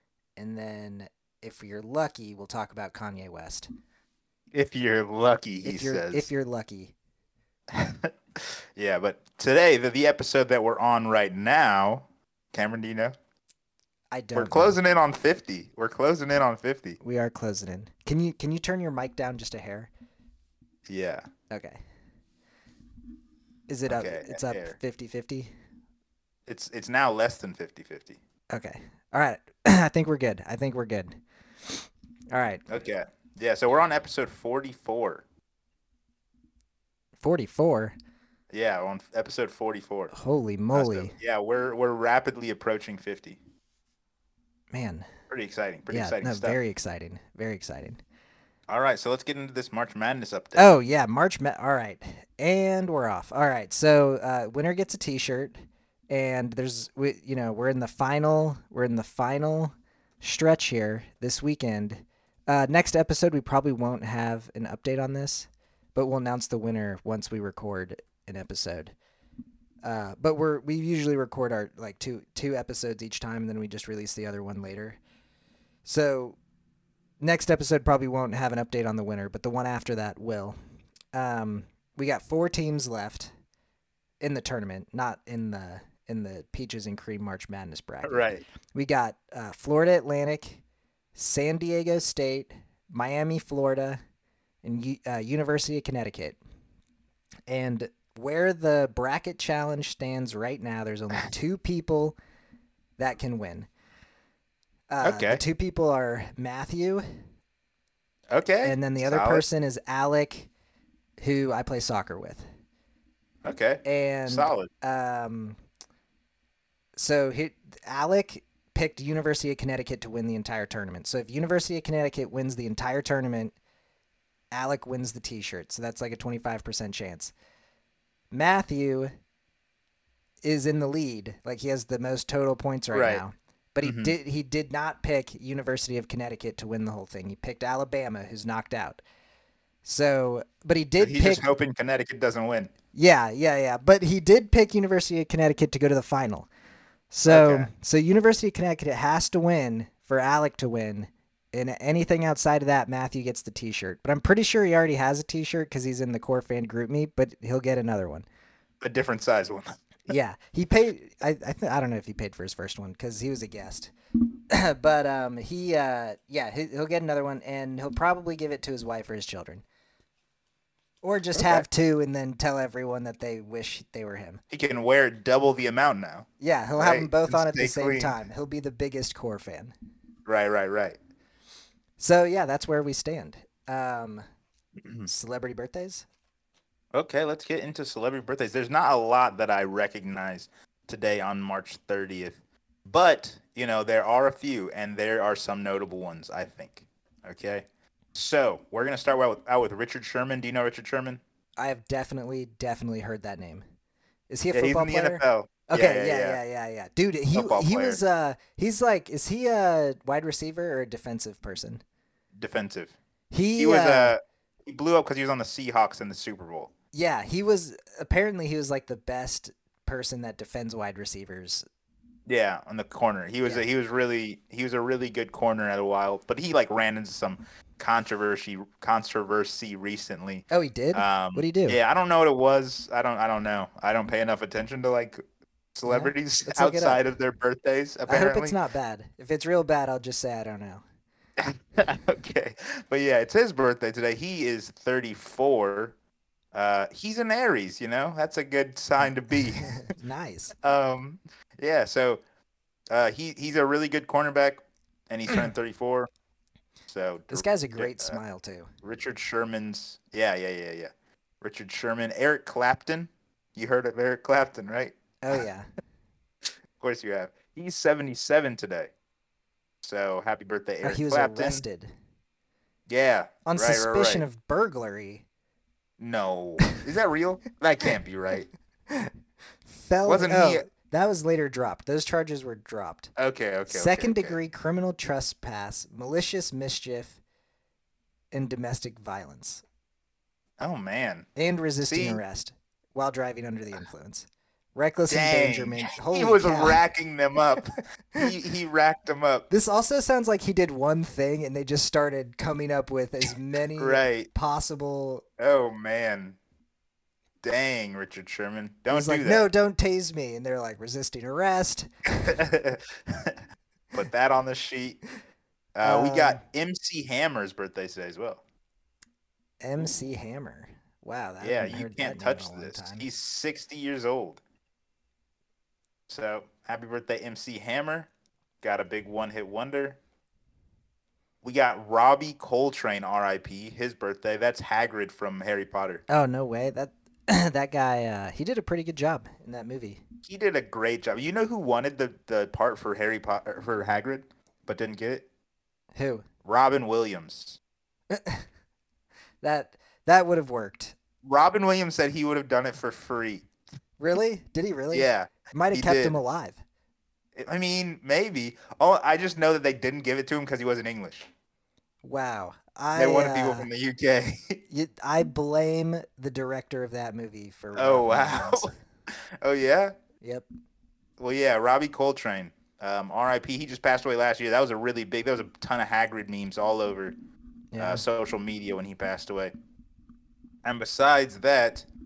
and then if you're lucky, we'll talk about Kanye West. If you're lucky, he If you're says. if you're lucky, yeah, but today, the, the episode that we're on right now, Cameron, do you know? I don't. We're know. closing in on 50. We're closing in on 50. We are closing in. Can you can you turn your mic down just a hair? Yeah. Okay. Is it up? Okay, It's up here. 50-50? It's it's now less than 50 50. Okay. All right. I think we're good. I think we're good. All right. Okay. Yeah, so we're on episode 44. 44. Yeah, on f- episode 44. Holy So, moly. yeah, we're we're rapidly approaching 50. Man. Pretty exciting. Pretty yeah. exciting no, stuff. very exciting. Very exciting. All right, so let's get into this March Madness update. Oh, yeah. March. Ma- All right. And we're off. All right. So, uh, winner gets a t shirt. And there's, we, you know, we're in the final, we're in the final stretch here this weekend. Uh, next episode, we probably won't have an update on this, but we'll announce the winner once we record an episode. Uh, but we're we usually record our like two two episodes each time, and then we just release the other one later. So next episode probably won't have an update on the winner, but the one after that will. Um, we got four teams left in the tournament, not in the in the peaches and cream March Madness bracket. Right. We got uh, Florida Atlantic, San Diego State, Miami, Florida, and U- uh, University of Connecticut. And where the bracket challenge stands right now, there's only two people that can win. Uh, Okay. The two people are Matthew, Okay. and then the other Solid. person is Alec, who I play soccer with. Okay. And Solid. um, so he, Alec picked University of Connecticut to win the entire tournament. So if University of Connecticut wins the entire tournament, Alec wins the T-shirt. So that's like a twenty-five percent chance. Matthew is in the lead. Like he has the most total points right, Mm-hmm. Right. now. But he Mhm. did he did not pick University of Connecticut to win the whole thing. He picked Alabama, who's knocked out. So, but he So did he's pick just hoping Connecticut doesn't win. yeah, yeah, yeah. But he did pick University of Connecticut to go to the final. So Okay. so University of Connecticut has to win for Alec to win. And anything outside of that, Matthew gets the T-shirt. But I'm pretty sure he already has a T-shirt because he's in the core fan group me. But he'll get another one. A different size one. yeah, he paid. I I, th- I don't know if he paid for his first one because he was a guest. but um, he uh, yeah, he, he'll get another one, and he'll probably give it to his wife or his children, or just Okay. have two and then tell everyone that they wish they were him. He can wear double the amount now. Yeah, he'll have them Right, both and on at the stay same clean. time. He'll be the biggest core fan. Right, right, right. So yeah, that's where we stand. Um, celebrity birthdays. Okay, let's get into celebrity birthdays. There's not a lot that I recognize today on March 30th, but you know there are a few, and there are some notable ones. I think. Okay, so we're gonna start out with, out with Richard Sherman. Do you know Richard Sherman? I have definitely, definitely heard that name. Is he a yeah, he's football in the player? NFL. Okay, yeah, yeah, yeah, yeah, Dude, he Football he player. was uh he's like is he a wide receiver or a defensive person? Defensive. He, He was uh, uh he blew up because he was on the Seahawks in the Super Bowl. yeah, he was apparently he was like the best person that defends wide receivers. Yeah, on the corner. He was Yeah. a, he was really he was a really good corner at a while, but he like ran into some controversy controversy recently. Oh, he did? Um, What'd he do? Yeah, I don't know what it was. I don't I don't know. I don't pay enough attention to like celebrities let's look it up. outside of their birthdays. I Apparently, hope it's not bad. If it's real bad, I'll just say I don't know. okay, but yeah, it's his birthday today. He is 34. Uh, he's an Aries. You know, that's a good sign to be. nice. Um, yeah, so uh, he he's a really good cornerback, and he's turned 34. So This r- guy's a great uh, smile too. Richard Sherman's, yeah, yeah, yeah, yeah. Richard Sherman, Eric Clapton. You heard of Eric Clapton, right? Oh yeah. Of course you have. He's 77 today. So happy birthday, Oh, Eric he was Clapton. arrested Yeah. on right, right, suspicion right. of burglary. No, is that real? that can't be right. Fell Wasn't he- oh, that was later dropped. Those charges were dropped. Okay, okay. second okay, okay. degree criminal trespass, malicious mischief, and domestic violence. Oh man. and resisting See? arrest while driving under the influence. Reckless Dang. endangerment. Holy he was cow. racking them up. he, he racked them up. This also sounds like he did one thing and they just started coming up with as many Right. possible. Oh man. Dang, Richard Sherman. Don't He's do like, no, that. don't tase me. And they're like, resisting arrest. Put that on the sheet. Uh, we Um, got MC Hammer's birthday today as well. MC Hammer. Wow. That I yeah, haven't you heard can't that name in touch a long this. time. He's 60 years old. So happy birthday, MC Hammer. Got a big one hit wonder. We got Robbie Coltrane, RIP, his birthday. That's Hagrid from Harry Potter. Oh no way! That that guy, uh, he did a pretty good job in that movie. He did a great job. You know who wanted the, the part for Harry Potter for Hagrid, but didn't get it? Who? Robin Williams. That that would have worked. Robin Williams said he would have done it for free. Really? Did he really? Yeah. Might he have kept did. him alive. I mean, maybe. Oh, I just know that they didn't give it to him because he wasn't English. Wow. I They wanted people uh, from the UK. y- I blame the director of that movie for. Robin Oh wow. Williams. oh yeah. Yep. Well yeah, Robbie Coltrane. Um, R.I.P. He just passed away last year. That was a really big. There was a ton of Hagrid memes all over Yeah. uh, social media when he passed away. And besides that,